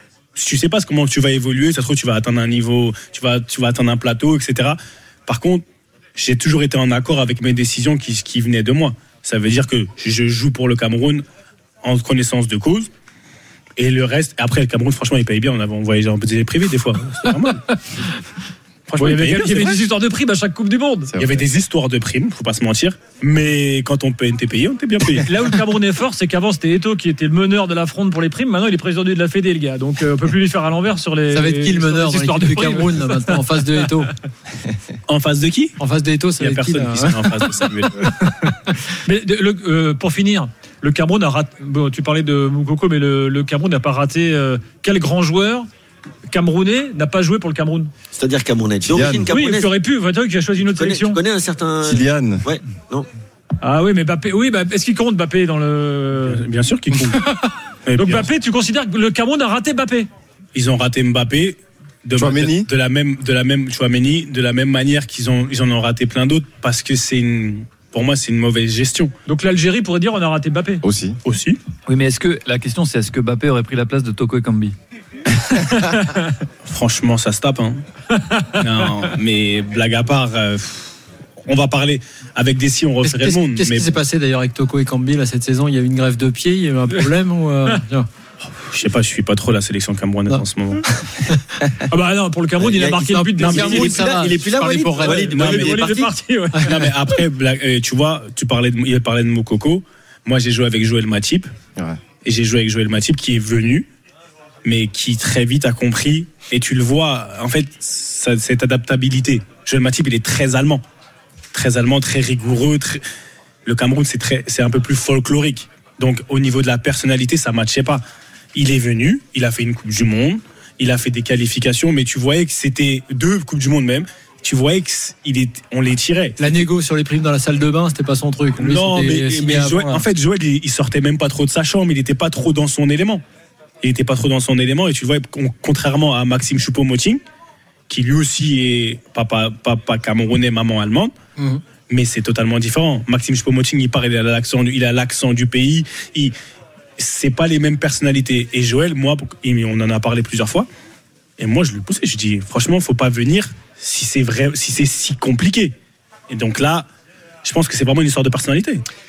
Tu sais pas comment tu vas évoluer, ça se trouve tu vas atteindre un niveau, tu vas, tu vas atteindre un plateau, etc. Par contre, j'ai toujours été en accord avec mes décisions qui, qui venaient de moi. Ça veut dire que je joue pour le Cameroun en connaissance de cause. Et le reste, après le Cameroun, franchement, il paye bien. On, avait, voyageait en budget privé des fois. C'est normal. Franchement, Bon, il y il avait, il y des histoires de primes à chaque Coupe du Monde. Il y avait des histoires de primes, faut pas se mentir. Mais quand on paye- était payé, on était bien payé. Là où le Cameroun est fort, c'est qu'avant c'était Eto qui était le meneur de la fronde pour les primes. Maintenant il est président de la Fédé, le gars. Donc euh, on peut plus lui faire à l'envers sur les. Ça va être qui le meneur dans du. Cameroun là, maintenant en face de Eto En face de qui? En face de Eto, ça Il n'y va a être qui personne là qui sera en face de Samuel. Mais de- le- euh, pour finir, le Cameroun a raté. Bon, tu parlais de Moukoko, mais le, le Cameroun n'a pas raté. euh, quel grand joueur camerounais n'a pas joué pour le Cameroun C'est-à-dire camerounais. D'origine Oui, tu aurais pu. Enfin, toi qui as choisi une tu, autre connais, sélection. tu connais un certain. Kylian. Ouais, non. Ah oui, mais Bappé. Oui, bah, est-ce qu'il compte Bappé dans le. Bien sûr qu'il compte. Mais Donc bien Bappé, tu considères que le Cameroun a raté Bappé Ils ont raté Mbappé. De, de, de la même, de la même, Chouameni, de la même manière qu'ils ont, ils en ont raté plein d'autres parce que c'est une, pour moi, c'est une mauvaise gestion Donc l'Algérie pourrait dire on a raté Bappé. Aussi. aussi. Oui, mais est-ce que la question c'est est-ce que Mbappé aurait pris la place de Toko Ekambi? Franchement, ça se tape. Hein. non, mais blague à part, euh, on va parler avec des si, on Qu'est-ce referait le monde. qu'est-ce mais qui s'est passé d'ailleurs avec Toko et Kambi là cette saison? Il y a eu une grève de pied, il y a eu un problème ou euh, je sais pas, je suis pas trop la sélection camerounaise en ce moment. Ah bah non, pour le Cameroun, il a Il y a- marqué il le but Non, Il mais est Cameroun, plus là, il est plus là, Walid. pour. Walid, Non, mais est Walid est parti. parti, ouais. non mais après, blague- tu vois, tu parlais de, il parlait de Mokoko. Moi, j'ai joué avec Joël Matip Ouais. et j'ai joué avec Joël Matip qui est venu, mais qui très vite a compris. Et tu le vois, en fait, ça- cette adaptabilité. Joël Matip, il est très allemand, très allemand, très rigoureux. très- Le Cameroun, c'est très, c'est un peu plus folklorique. Donc, au niveau de la personnalité, ça matchait pas. Il est venu, il a fait une Coupe du Monde, il a fait des qualifications, mais tu voyais que c'était deux Coupes du Monde même. Tu voyais qu'il est, on les tirait. La négo sur les primes dans la salle de bain, c'était pas son truc. Lui, non, mais, Joël- là. en fait, Joël, il, il sortait même pas trop de sa chambre, il était pas trop dans son élément. Il était pas trop dans son élément, et tu vois, con- contrairement à Maxime Choupo-Moting, qui lui aussi est papa, papa camerounais, maman allemande, Mhm. mais c'est totalement différent. Maxime Choupo-Moting, il parle, il a l'accent, du- il a l'accent du pays, il, c'est pas les mêmes personnalités. Et Joël, moi, on en a parlé plusieurs fois, et moi, je lui poussais, je dis, franchement, faut pas venir si c'est vrai, si c'est si compliqué. Et donc là, je pense que c'est vraiment une histoire de personnalité.